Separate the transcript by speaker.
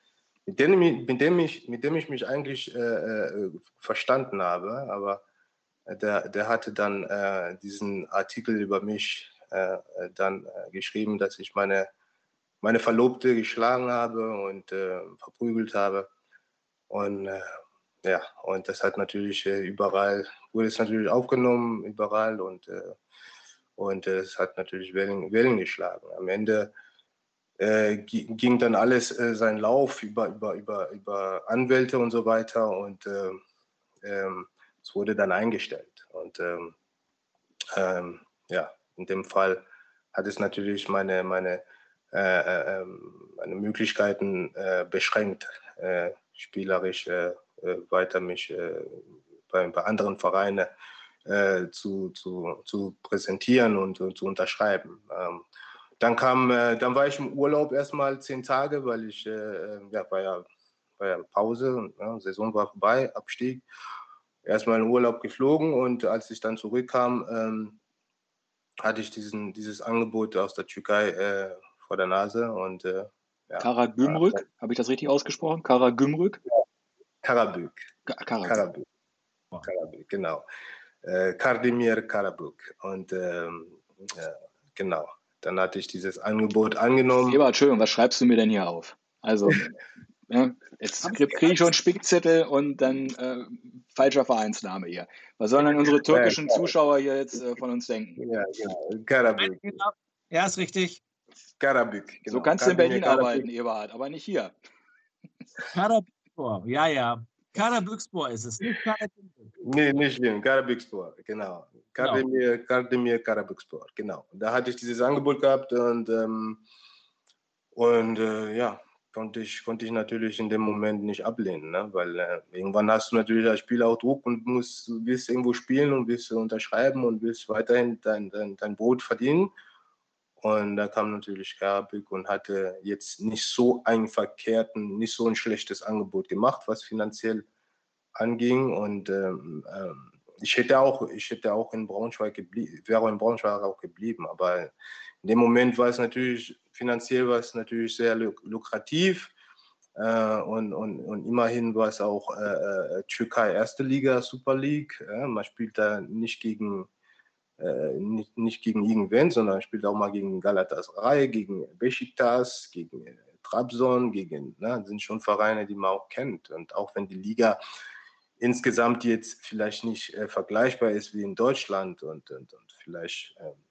Speaker 1: mit dem, mit, dem ich, mit dem ich mich eigentlich äh, äh verstanden habe, aber der, der hatte dann äh, diesen Artikel über mich äh, dann äh, geschrieben, dass ich meine, meine Verlobte geschlagen habe und äh, verprügelt habe. Und ja, und das hat natürlich überall, wurde es natürlich aufgenommen, überall und und es hat natürlich Wellen, Wellen geschlagen. Am Ende äh, ging dann alles äh, seinen Lauf über, über, über, über Anwälte und so weiter und äh, ähm, es wurde dann eingestellt. Und ähm, ähm, ja, in dem Fall hat es natürlich meine, meine, äh, äh, ähm, meine Möglichkeiten äh, beschränkt, spielerisch weiter mich bei, bei anderen Vereinen äh, zu, zu, zu präsentieren und, und zu unterschreiben. Ähm, dann kam, äh, dann war ich im Urlaub erstmal zehn Tage, weil ich, äh, äh ja, war ja, war ja Pause, ja, Saison war vorbei, Abstieg. Erstmal in Urlaub geflogen und als ich dann zurückkam, ähm, hatte ich diesen, dieses Angebot aus der Türkei äh, vor der Nase und äh,
Speaker 2: ja. Karagümrük, habe ich das richtig ausgesprochen? Karagümrük? Ja.
Speaker 1: Karabük. Karabük. Karabük, genau äh, Kardemir Karabuk. Und ähm, ja, genau, dann hatte ich dieses Angebot angenommen.
Speaker 2: Eber, Entschuldigung, was schreibst du mir denn hier auf? Also, ja, jetzt kriege ich schon Spickzettel und dann äh, falscher Vereinsname hier. Was sollen denn unsere türkischen ja, Zuschauer hier jetzt äh, von uns denken? Ja, genau.
Speaker 3: Karabük. Ja, ist richtig.
Speaker 2: Karabük. Genau. So kannst du in Berlin Karabük. arbeiten, Eberhard, aber nicht hier.
Speaker 3: Karabük, ja, ja. Karabükspor ist es, nicht
Speaker 1: Karabükspor. Nee, nicht schlimm, Karabükspor, genau. Kardemir, genau. Kardemir Karabükspor, genau. Da hatte ich dieses Angebot gehabt und, ähm, und äh, ja, konnte ich, konnte ich natürlich in dem Moment nicht ablehnen, ne? weil äh, irgendwann hast du natürlich als Spieler auch Druck und musst, willst irgendwo spielen und willst unterschreiben und willst weiterhin dein, dein, dein Brot verdienen. Und da kam natürlich Karabük und hatte jetzt nicht so einen verkehrten, nicht so ein schlechtes Angebot gemacht, was finanziell anging. Und ähm, ähm, ich hätte auch, ich hätte auch in Braunschweig geblieben, wäre in Braunschweig auch geblieben. Aber in dem Moment war es natürlich, finanziell war es natürlich sehr lukrativ. Äh, und, und, und immerhin war es auch äh, äh, Türkei erste Liga, Super League. Äh, man spielt da nicht gegen äh, nicht, nicht gegen irgendwen, sondern spielt auch mal gegen Galatasaray, gegen Besiktas, gegen äh, Trabzon, gegen, ne, sind schon Vereine, die man auch kennt. Und auch wenn die Liga insgesamt jetzt vielleicht nicht äh, vergleichbar ist wie in Deutschland und, und, und vielleicht äh,